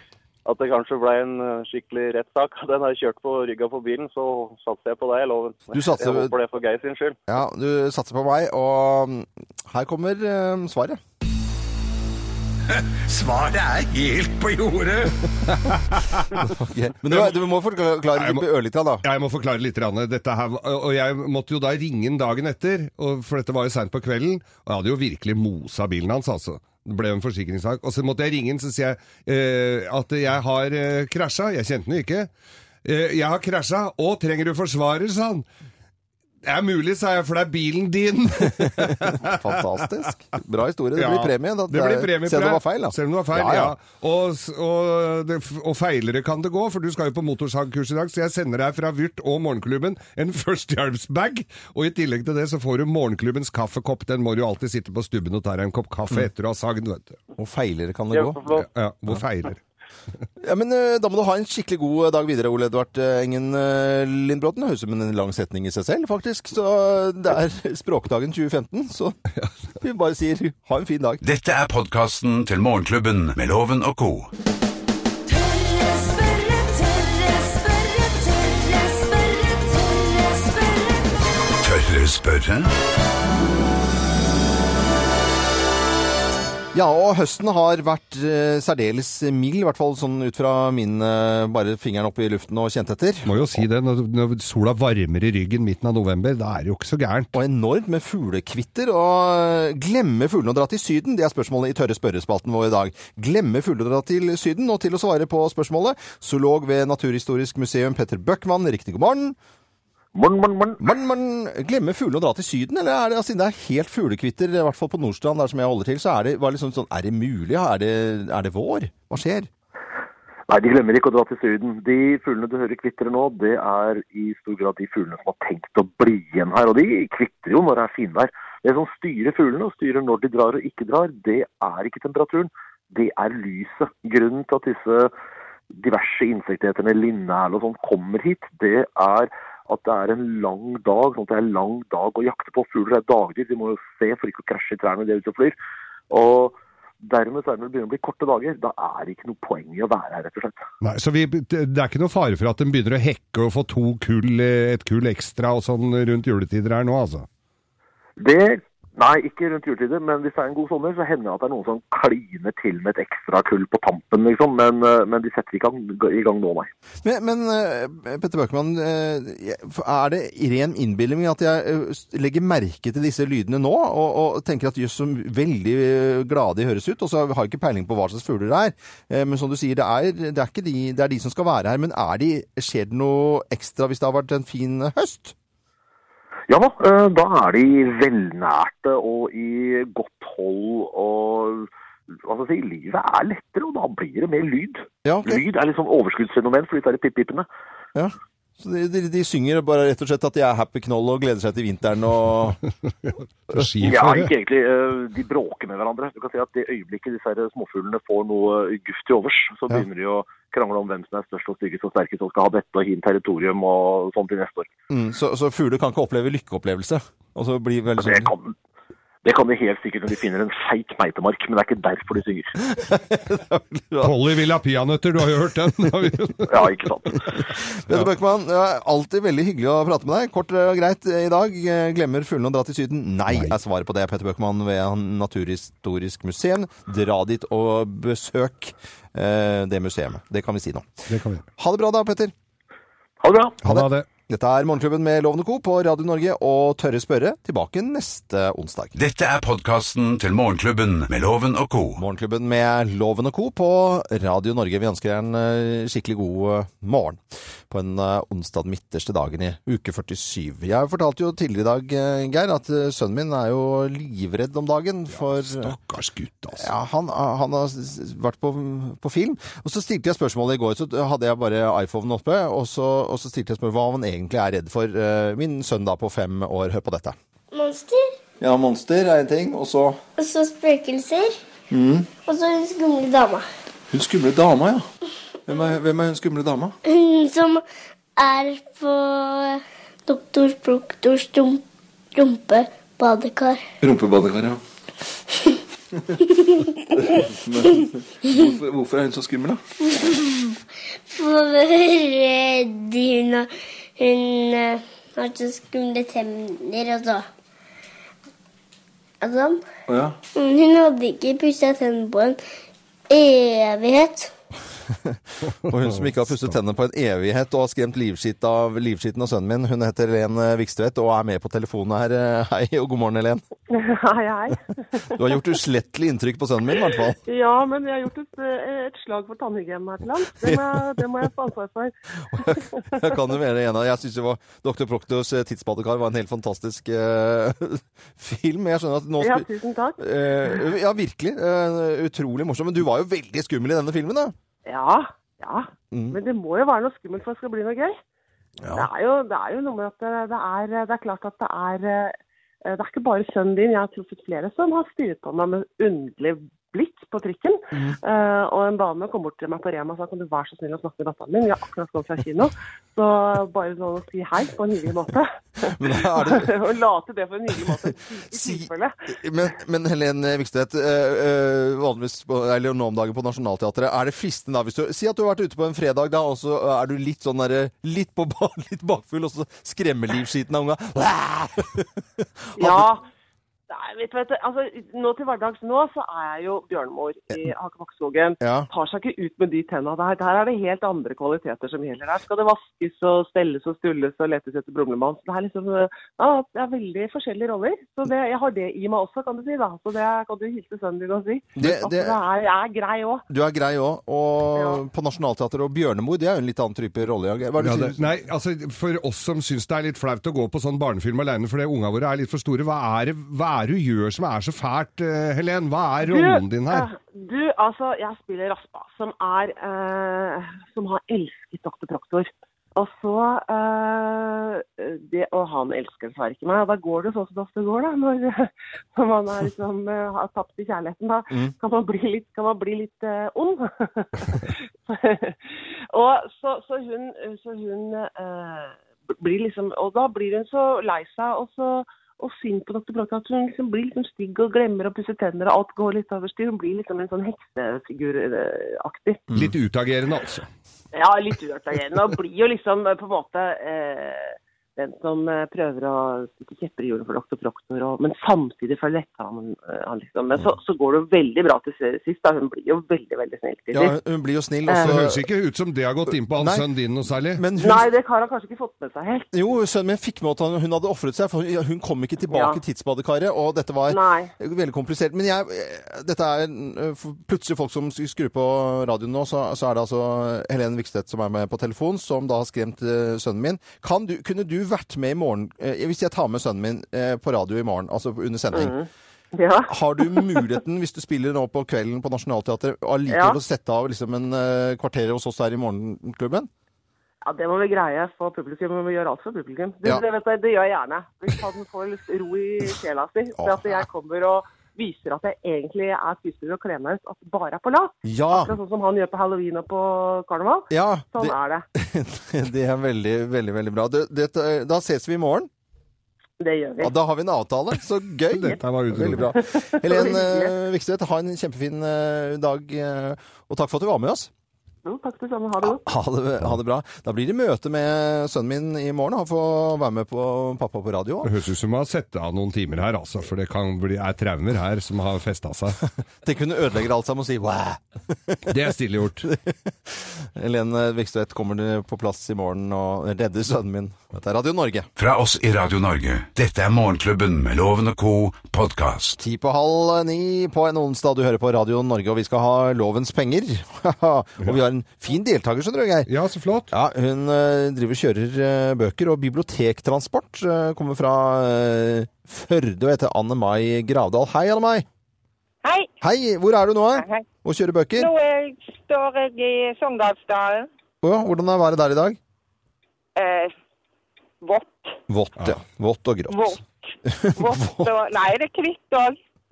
at det kanskje ble en eh, skikkelig rettssak. Den har jeg kjørt på rygga på bilen, så satser jeg på deg, jeg lover. Du satser- Jeg håper det er for Geir sin skyld. Ja, du satser på meg, og mm, her kommer eh, svaret. Svaret er helt på jordet! Men du, du må forklare jeg må- litt ørlite, da. Jeg må forklare litt. Ranne. Dette her, og jeg måtte jo da ringe den dagen etter, og, for dette var jo seint på kvelden. Og jeg hadde jo virkelig mosa bilen hans, altså. Det ble jo en forsikringssak. Og så måtte jeg ringe den, så sier jeg eh, at jeg har eh, krasja. Jeg kjente den jo ikke. Eh, jeg har krasja. Å, trenger du forsvarer, sa han. Det er mulig, sa jeg, for det er bilen din. Fantastisk. Bra historie. Det Ja, blir premie. da. Det blir premie Selv om det for var feil, da. Selv om det var feil, ja. Og, s- og, det, f- og feilere kan det gå, for du skal jo på motorsagkurs i dag, så jeg sender deg fra Vyrt og Morgenklubben en førstehjelpsbag, og i tillegg til det så får du Morgenklubbens kaffekopp. Den må du jo alltid sitte på stubben og ta deg en kopp kaffe Mm. etter å ha sagd, vet du. Og feilere kan det gå. Kjempeflott. Ja, hvor feiler. Ja, men eh, Da må du ha en skikkelig god dag videre, Ole Edvard eh, Engen eh, Lindbråten. Det Høres ut som en lang setning i seg selv, faktisk. Så eh, det er Språkdagen 2015, så vi bare sier ha en fin dag. Dette er podkasten til Morgenklubben med Loven og co. Tørre spørre, tørre spørre, tørre spørre, tørre spørre. Tør dere spørre? Ja, og høsten har vært eh, særdeles mild, i hvert fall sånn ut fra min eh, bare fingeren opp i luften og kjent etter. Må jo si det, når, når sola varmer i ryggen midten av november, da er det jo ikke så gærent. Og enormt med fuglekvitter. Og glemme fuglene og dra til Syden? Det er spørsmålet i Tørre spørrespalten vår i dag. Glemme fuglene og dra til Syden? Og til å svare på spørsmålet, zoolog ved Naturhistorisk museum Petter Bøckmann, riktig god morgen. Morn, morn, morn. Men, men glemme fuglene og dra til Syden? Eller er det, altså, siden det er helt fuglekvitter, i hvert fall på Nordstrand, der som jeg holder til, så er det var liksom sånn Er det mulig? Er det, er det vår? Hva skjer? Nei, de glemmer ikke å dra til Syden. De fuglene du hører kvitre nå, det er i stor grad de fuglene som har tenkt å bli igjen her. Og de kvitrer jo når det er finvær. Det som styrer fuglene, og styrer når de drar og ikke drar, det er ikke temperaturen, det er lyset. Grunnen til at disse diverse insekteterne, linnæl og sånn, kommer hit, det er at det er en lang dag, sånn at det er en lang dag å jakte på. Fugler er dagdyr, de må jo se for ikke å krasje i trærne de er ute og flyr. Og dermed så er det når det begynner å bli korte dager, da er det ikke noe poeng i å være her, rett og slett. Nei, så vi, det er ikke noe fare for at den begynner å hekke og få to kull, eh, et kull ekstra og sånn rundt juletider her nå, altså. Det Nei, ikke rundt juletider, men hvis det er en god sommer, så hender det at det er noen som kliner til med et ekstra kull på tampen, liksom. Men, eh, men de setter ikke i gang nå, nei. Men, men eh, Petter Bøckmann, eh, jeg- er det ren innbilning at jeg eh, s- legger merke til disse lydene nå, og, og tenker at jøss, så veldig eh, glade de høres ut, og så har jeg ikke peiling på hva slags fugler det er. Eh, Men som du sier, det er, det er ikke de, det er de som skal være her, men er de, skjer det noe ekstra hvis det har vært en fin eh, høst? Ja da, eh, da er de velnærte og i godt hold og Hva skal jeg si, livet er lettere, og da blir det mer lyd. Ja, ok. Lyd er liksom overskuddsfenomen for disse her pip-pipene. Ja. Så de, de, de synger bare rett og slett at de er happy knoll og gleder seg til vinteren og Så Ja, skiføre. ikke egentlig. Eh, De bråker med hverandre. Du kan si at Det øyeblikket disse her småfuglene får noe guft til overs, så Ja. begynner de å krangle om hvem som er størst og styggest og sterkest og skal ha dette og hin territorium og sånn til neste år. mm, Så, så fugler kan ikke oppleve lykkeopplevelse. Og så blir veldig Det sånn kan, det kan de helt sikkert når de finner en feit meitemark, men det er ikke derfor de synger. Polly vil ha peanøtter, du har jo hørt den. Ja, ikke sant. Petter Bøckmann, det er alltid veldig hyggelig å prate med deg. Kort og greit i dag. eh, Glemmer fuglene å dra til Syden? Nei, er svaret på det. Petter Bøckmann ved Naturhistorisk museum. Dra dit og besøk eh, det museet. Det kan vi si nå. det kan vi gjøre. Ha det bra da, Petter. Ha det bra. Ha det. Ha det. Dette er Morgenklubben med Lovende Co. på Radio Norge og Tørre spørre tilbake neste onsdag. Dette er podkasten til Morgenklubben med Loven og co. Morgenklubben med Loven og Co. på Radio Norge. Vi ønsker en eh, skikkelig god eh, morgen på en eh, onsdag den midterste dagen i uke 47. Jeg fortalte jo tidligere i dag, eh, Geir, at eh, sønnen min er jo livredd om dagen for eh, Stakkars gutt, altså. ja, han, eh, han har s- s- vært på, på film. Og så stilte jeg spørsmålet i går, så hadde jeg bare iPhonen oppe, og så, og så stilte jeg spørsmålet hva han egentlig er redd for. Eh, Min sønn da på fem år, hør på dette. Monster, Ja, monster er en ting, og så og så spøkelser, Mm. og så hun skumle dama. hun skumle dama, ja. Hvem er, hvem er hun skumle dama? Hun som er på doktor proktors rum- rumpebadekar. Rumpebadekar, ja. Men hvorfor, hvorfor er hun så skummel, da? For redd hun, har- hun eh, har så skumle tenner og så. Og sånn. Å ja. Mm, Hun hadde ikke pussa tennene på en evighet. Og hun som ikke har pusset tennene på en evighet og har skremt livskitt av livskitten av sønnen min, hun heter Helen eh, Vikstvedt og er med på telefonen her. eh, Hei og god morgen, Helen. Hei, hei. Du har gjort uslettelig inntrykk på sønnen min, i hvert fall. Ja, men jeg har gjort et, eh, et slag for tannhygienen her til lands. Det må, jeg- det må jeg få ansvar for. Jeg kan jo være en av Jeg syns jo var- Dr. Proktors eh, tidsbadekar var en helt fantastisk eh, film. Jeg skjønner at nå Ja, spi- tusen takk. Eh, ja, virkelig. Eh, utrolig morsom. Men du var jo veldig skummel i denne filmen, da. Ja, ja. Men det må jo være noe skummelt for at det skal bli noe gøy. Det, er jo, det er jo noe med at det, det, er, det er klart at det er eh, Det er ikke bare sønnen din. Jeg har truffet flere som har stirret på meg med underlig blikk på trikken. Mm. Eh, og en dame kom bort til meg på Rema og sa kan du være så snill å snakke med datteren min. Vi har akkurat kommet fra kino. Så bare sånn å si hei på en hyggelig måte. Men er det, og late det på en hyggelig måte. I Si- tilfelle. Men, men Helene Vikstvedt, eh, eh, vanligvis på, eller nå om dagen på Nationaltheatret, er det fristende da hvis du Si at du har vært ute på en fredag, da, og så er du litt sånn derre Litt på ba- litt bakfull, og så skremmer livskiten av unga. Blæh! Ja. Nei, vet du, vet du, altså, nå til hverdags nå så er jeg jo bjørnmor i Hakebakkskogen. Ja. Tar seg ikke ut med de tenna der. Der er det helt andre kvaliteter som gjelder. Der skal det vaskes og stelles og stulles og letes etter brumlemann. Så det er liksom eh, ja, det er veldig forskjellige roller. Så det, jeg har det i meg også, kan du si. da. Så det kan du hilse sønnen din og si. Det- At det- det er, jeg er grei òg. Du er grei òg. Og på Nationaltheatret og Bjørnemor, det er jo en litt annen type rolle. Jørgen. Hva er det Ja, du det, sier? nei, altså For oss som syns det er litt flaut å gå på sånn barnefilm alene fordi unga våre er litt for store, hva er det, hva er det du gjør som er så fælt, eh, Helen? Hva er rollen din her? eh, Du, altså, jeg spiller Raspa, som er eh, Som har elsket Dr. Proktor. Og så eh, det, Og han elsker dessverre ikke meg. Og da går det sånn som det ofte går, da. Når, når man er liksom, eh, har tapt i kjærligheten, da Mm. kan man bli litt, kan man bli litt eh, ond. og så, så hun, så hun eh, blir liksom Og da blir hun så lei seg og så og sint på Dr. Blokk at hun liksom blir liksom stygg og glemmer å pusse tenner, og alt går litt over styr. Hun blir liksom en sånn heksefiguraktig. Litt utagerende, altså. Ja, litt uattagerende. Og blir jo liksom eh, på en måte eh, den som eh, prøver å stikke kjepper i hjulet for Dr. Proktor, og, men samtidig følger etter ham. eh, Han liksom. Men så, så går det jo veldig bra til sist. Da. Hun blir jo veldig, veldig snill til Ja, sist. hun blir jo snill. Eh, Også. Det høres ikke ut som det har gått inn på han sønnen din noe særlig. Men hun, Nei, det har han kanskje ikke fått med seg helt. Jo, sønnen min fikk med at han- hun hadde ofret seg, for hun- hun kom ikke tilbake Ja. i tidsbadekaret, og dette var Nei. veldig komplisert. Men jeg, eh, dette er eh, for plutselig folk som skrur på radioen nå, så, så er det altså Helene Vikstedt som er med på telefon, som da har skremt eh, sønnen min. Kan du, kunne du vært med i morgen, eh, hvis jeg tar med sønnen min eh, på radio i morgen, altså under sending? Mhm. Ja. Har du muligheten, hvis du spiller nå på kvelden på Nationaltheatret, allikevel Ja. å sette av liksom en eh, kvarter hos oss her i morgenklubben? Ja, det må vi greie for publikum. Vi må gjøre alt for publikum. Det, Ja. det, vet du, det gjør jeg gjerne. Hvis han får litt ro i sjela si. Så at jeg kommer og viser at jeg egentlig er skuespiller og kler meg ut. At det bare er på lag. Ja. Akkurat sånn som han gjør på halloween og på karneval. Ja, Sånn det- er det. det er veldig, veldig veldig bra. Det, dette- da ses vi i morgen. Det gjør vi. Ja, da har vi en avtale. Så gøy! Dette var veldig utrolig. bra. Helen eh, Vikstvedt, ha en kjempefin eh, dag, eh, og takk for at du var med oss. Jo, takk det samme. Ha det godt. Ha det, ha det bra. Da blir det møte med sønnen min i morgen. Han får være med på pappa på radio. Det høres ut som man har sett av noen timer her, altså, for det kan bli, er traumer her som har festa seg. Tenk hun ødelegger alt sammen og sier wow. Det er stille gjort. Helene Vikstvedt kommer på plass i morgen og redder sønnen min. Dette er Radio Norge. Fra oss i Radio Norge. Dette er Morgenklubben med Loven og co. podkast. Ti på halv ni på en onsdag. Du hører på Radio Norge, og vi skal ha lovens penger. og vi har en fin deltaker, skjønner du, Geir. Ja, så flott. hun eh, driver og kjører eh, bøker, og bibliotektransport eh, kommer fra eh, Førde og heter Anne Mai Gravdal. Hei, Anne Mai. Hei. Hei, hvor er du nå? eh? Hei, hei. Og kjører bøker? Nå eh, står jeg i Sogndalsdalen. Å ja, hvordan er været der i dag? Eh, vått, Vått, ja. Vått og grått. vått, vått. og- Nei, det er hvitt òg.